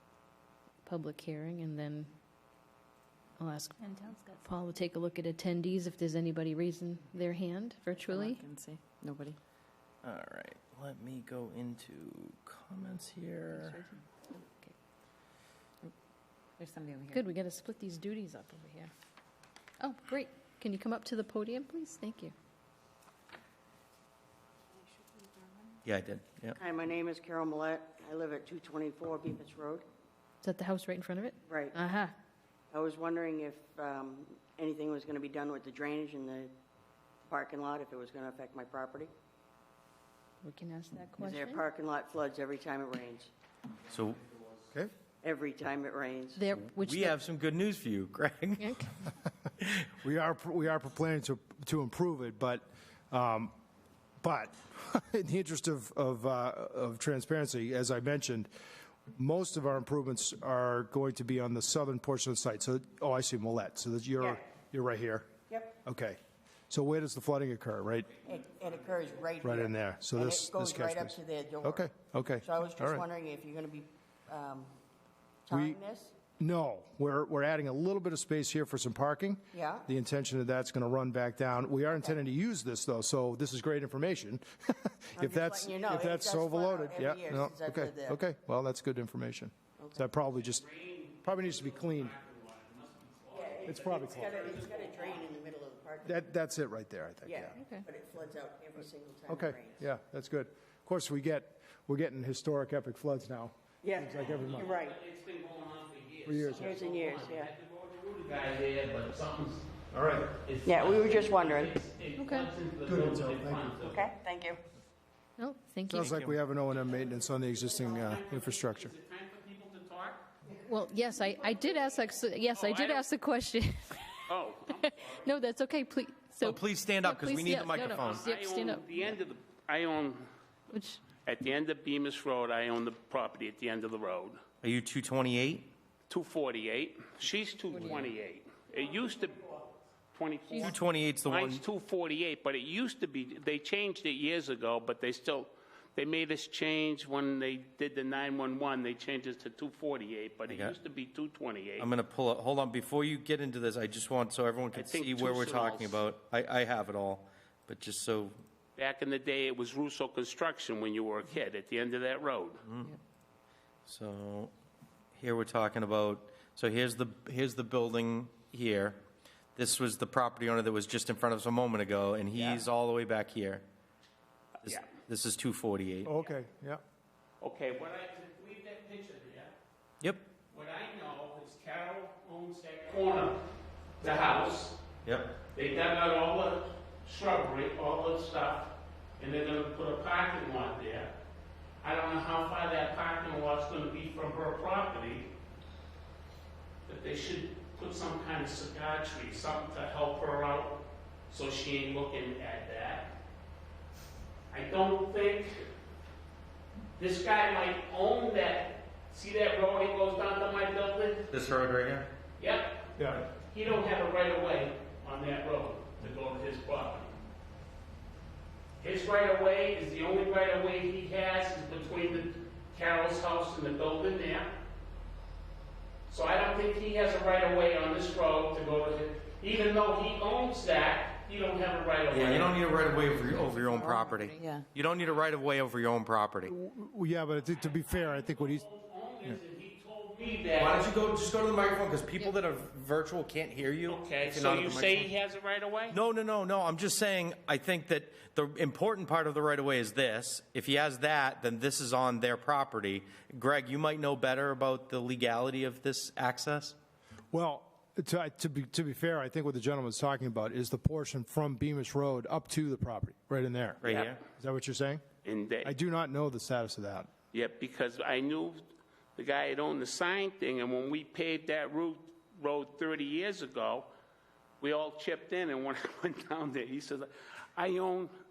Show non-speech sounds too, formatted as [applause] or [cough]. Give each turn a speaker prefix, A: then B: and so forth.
A: Public hearing, and then I'll ask
B: And town's got
A: Paul to take a look at attendees if there's anybody raising their hand virtually.
C: can see. Nobody.
D: All right, let me go into comments here.
C: There's somebody over here.
A: Good, we got to split these duties up over here. Oh, great. Can you come up to the podium, please? Thank you.
D: Yeah, I did, yeah.
E: Hi, my name is Carol Millette. I live at 224 Bemis Road.
A: Is that the house right in front of it?
E: Right.
A: Aha.
E: I was wondering if um, anything was going to be done with the drainage in the parking lot, if it was going to affect my property.
A: We can ask that
E: 'Cause their
A: question.
E: parking lot floods every time it rains.
D: So
F: Okay,
E: Every time it rains.
A: There, which.
D: we
A: the-
D: have some good news for you, [laughs] Greg.
A: Okay.
F: we are, we are planning to, to improve it, but, um, but [laughs] in the interest of, of, uh, of transparency, as I mentioned, most of our improvements are going to be on the southern portion of the site. So, oh, I see Millette, so that you're,
E: Yeah.
F: you're right here?
E: Yep.
F: Okay. So where does the flooding occur, right?
E: It occurs right
F: Right in there. So
E: And
F: this-
E: it
F: this
E: goes right
F: catch
E: up
F: basin.
E: to their door.
F: Okay, okay.
E: So I was
F: All
E: just
F: right.
E: wondering if you're going to be um, tying this?
F: No, we're, we're adding a little bit of space here for some parking.
E: Yeah.
F: The intention of that's going to run back down. We are intending to use this, though, so this is great information. [laughs] If that's,
E: letting you know,
F: if
E: it
F: that's
E: does run out
F: overloaded,
E: every
F: yeah,
E: year
F: no,
E: since I've
F: okay,
E: lived there.
F: okay, well, that's good information. So that probably just, probably needs to be cleaned. It's probably
E: It's got
F: clean.
E: to drain in the middle of the parking lot.
F: That, that's it right there, I think, yeah.
A: Okay.
E: But it floods out every single time it
F: Okay,
E: rains.
F: yeah, that's good. Of course, we get, we're getting historic epic floods now.
E: Yeah.
F: Seems like every month.
E: You're right.
F: For years.
E: Years and years, yeah.
G: guy there, but something's.
F: All right.
E: Yeah, we were just wondering.
A: Okay.
F: Good intel, thank you.
E: Okay, thank you.
A: No, Oh, thank you.
F: Sounds like we have an O and M maintenance on the existing uh, infrastructure.
G: Is it time for people to talk?
A: Well, yes, I, I did ask, that- so- yes, I
G: Oh, I
A: did
G: don't-
A: ask the question.
G: Oh.
A: [laughs] No, that's okay, please. So
D: Oh, please stand up,
A: Yeah,
D: 'cause we
A: please-
D: need
A: yeah,
D: the
A: no, no,
D: microphone.
A: yep, stand
G: I
A: up.
G: own the end of the, I own,
A: Which,
G: at the end of Bemis Road, I own the property at the end of the road,
D: Are you 228?
G: 248. She's 228. It used to, 24.
D: 228's the
G: Mine's
D: one,
G: 248, but it used to be, they changed it years ago, but they still, they made us change when they did the 911, they changed it to 248, but it
D: Okay.
G: used to be 228.
D: I'm going to pull up, hold on, before you get into this, I just want, so everyone can
G: think
D: see where
G: two
D: we're talking
G: smalls.
D: about. I, I have it all, but just so,
G: Back in the day, it was Russo Construction when you were a kid, at the end of that road.
D: Mm. so here we're talking about, so here's the, here's the building here. This was the property owner that was just in front of us a moment ago, and he's all the way back here. This-
G: Yeah. Oh.
D: This is 248.
F: Okay, yeah.
G: Okay, what I, leave that picture there.
D: Yep,
G: What I know is Carol owns that corner, the house.
D: yep.
G: They dug out all the shrubbery, all the stuff, and they're gonna put a parking lot there. I don't know how far that parking lot's gonna be from her property, but they should put some kind of cigar tree, something to help her out, so she ain't looking at that. I don't think, this guy might own that, see that road that goes down to my building?
D: This road right here?
G: Yep,
F: Yeah,
G: he don't have a right of way on that road to go to his property. His right of way is the only right of way he has is between the Carol's house and the building there. So I don't think he has a right of way on this road to go to his, even though he owns that, he don't have a right of way.
D: Yeah, you don't need a right of way over, your- over your own property.
C: Yeah.
D: You don't need a right of way over your own property.
F: Well, yeah, but I think to be fair, I think what he's,
G: Owners, and he told me
D: Why
G: that.
D: don't you go, just go to the microphone, because people that are virtual can't hear you.
G: Okay,
D: if you're
G: so
D: not at
G: you
D: the
G: say
D: microphone.
G: he has a right of way?
D: No, no, no, no, I'm just saying, I think that the important part of the right of way is this. If he has that, then this is on their property. Greg, you might know better about the legality of this access?
F: well, to, to be, to be fair, I think what the gentleman's talking about is the portion from Bemis Road up to the property, right in there.
D: Right
G: Yeah.
D: here?
F: Is that what you're saying?
G: And they-
F: I do not know the status of that.
G: Yeah, because I knew the guy that owned the sign thing, and when we paved that route, road 30 years ago, we all chipped in, and when [laughs] I went down there, he says, I own,